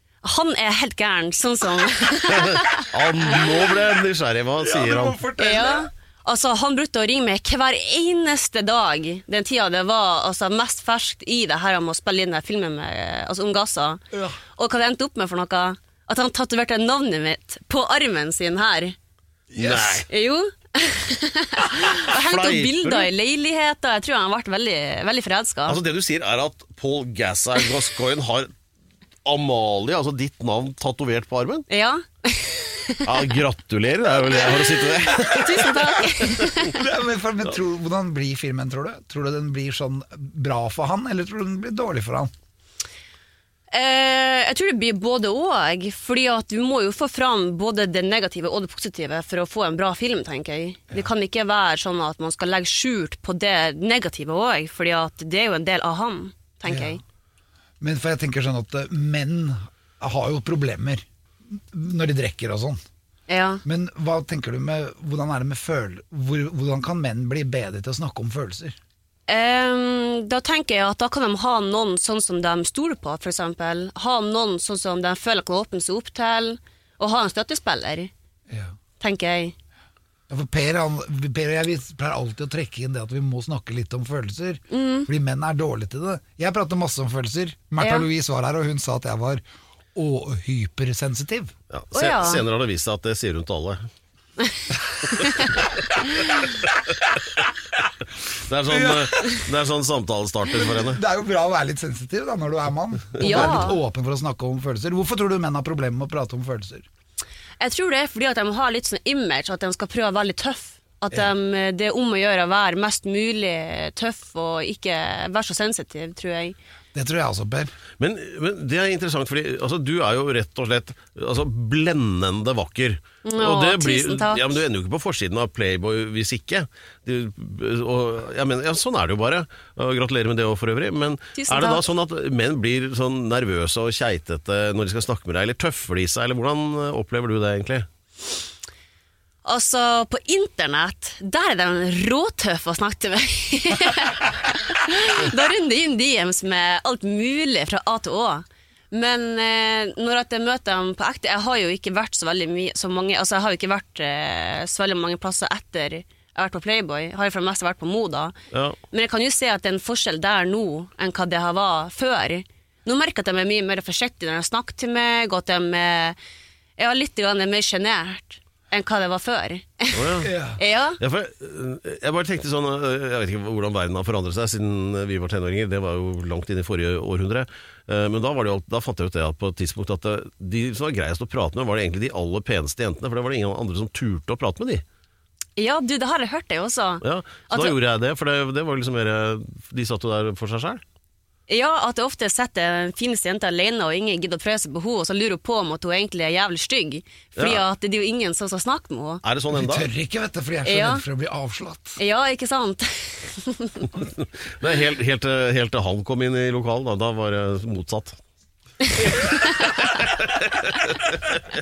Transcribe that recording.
han er helt gæren, sånn som... Ja, nå ble jeg nysgjerrig. Hva sier han? Ja. Altså, han brukte å ringe meg hver eneste dag den tida det var altså, mest ferskt i det her om å spille inn den filmen med, altså, om Gaza. Ja. Og hva det endte opp med for noe? At han tatoverte navnet mitt på armen sin her. Nei. Jo. og hengte opp Fleiper bilder i leiligheter. Jeg tror han ble veldig, veldig forelska. Altså Det du sier, er at Paul Gassar Gascoigne har Amalie, altså ditt navn, tatovert på armen? Ja. Ja, Gratulerer, det er vel det jeg har å si til det. Tusen takk. Ja, men for, men tror, hvordan blir filmen, tror du? Tror du den blir sånn bra for han, eller tror du den blir dårlig for han? Eh, jeg tror det blir både òg, fordi at du må jo få fram både det negative og det positive for å få en bra film, tenker jeg. Det kan ikke være sånn at man skal legge skjult på det negative òg, fordi at det er jo en del av han, tenker Ja. jeg. Men for jeg tenker sånn at eh, menn har jo problemer når de drikker og sånn. Ja. Men hva tenker du med, hvordan er det med føl... Hvor, hvordan kan menn bli bedre til å snakke om følelser? Ehm, da tenker jeg at da kan de ha noen sånn som de stoler på, f.eks. Ha noen sånn som de føler kan åpne seg opp til, og ha en støttespiller, Ja. tenker jeg. for per, han, per og jeg vi pleier alltid å trekke inn det at vi må snakke litt om følelser. Fordi menn er dårlige til det. Jeg prater masse om følelser. Märtha Mm. Ja. Louise var her, og hun sa at jeg var å, hypersensitiv. Ja, Å, ja. sen- Senere har det vist seg at det sier hun til alle. Det er sånn, eh, det er sånn samtalestarter for henne. Det er jo bra å være litt sensitiv da, når du er mann. Og være Ja. litt åpen for å snakke om følelser. Hvorfor tror du menn har problemer med å prate om følelser? Jeg tror det er fordi at de har litt sånn image, at de skal prøve å være veldig tøff. At de, eh, det er om å gjøre å være mest mulig tøff og ikke være så sensitiv, tror jeg. Det tror jeg også, Per. Men, men det er interessant, fordi altså, du er jo rett og slett altså, blendende vakker. Og det tusen takk. Ja, men du ender jo ikke på forsiden av Playboy hvis ikke. Du, og, jeg mener, ja, sånn er det jo bare. Og gratulerer med det òg, for øvrig. Men Tusen er det da takk. sånn at menn blir sånn nervøse og keitete når de skal snakke med deg, eller tøffer de seg, eller hvordan eh, opplever du det egentlig? Altså, på internett, der er de råtøffe å snakke til meg. da runder de inn DMs med alt mulig fra A til Å. Men eh, når at jeg møter dem på ekte Jeg har jo ikke vært så veldig mye så mange, altså jeg har jo ikke vært eh, så veldig mange plasser etter jeg jeg har vært på Playboy, har jeg for det meste vært på Moda. Ja. Men jeg kan jo se at det er en forskjell der nå enn hva det har var før. Nå merker jeg at de er mye mer forsiktige når de snakker til meg, og at de eh, er ja, litt grann mer sjenert enn hva det var før. ja. Ja, for øh, jeg bare tenkte sånn øh, Jeg vet ikke hvordan verden har forandret seg siden øh, vi var tenåringer. Det var jo langt inn i forrige århundre. Eh, Men da, var det jo, alt- da fant jeg ut det at på et tidspunkt at øh, de som var greiest å prate med, var det egentlig de aller peneste jentene. For det var det ingen andre som turte å prate med de. ja, du, det har jeg hørt deg også. Ja, så At da det- gjorde jeg det, for det, det var jo liksom mer øh, De satt jo der for seg sjøl. Ja, at jeg ofte setter den fineste jenta alene, og ingen gidder å prøve seg på henne, og så lurer hun på om at hun egentlig er jævlig stygg. Fordi Ja. at det er jo ingen som skal snakke med henne. Er det sånn De enda? tør ikke, vet du, for de er så Ja. redde for å bli avslått. Ja, ikke sant? Nei, helt, helt, til- helt til han kom inn i lokalet, da, da var det motsatt.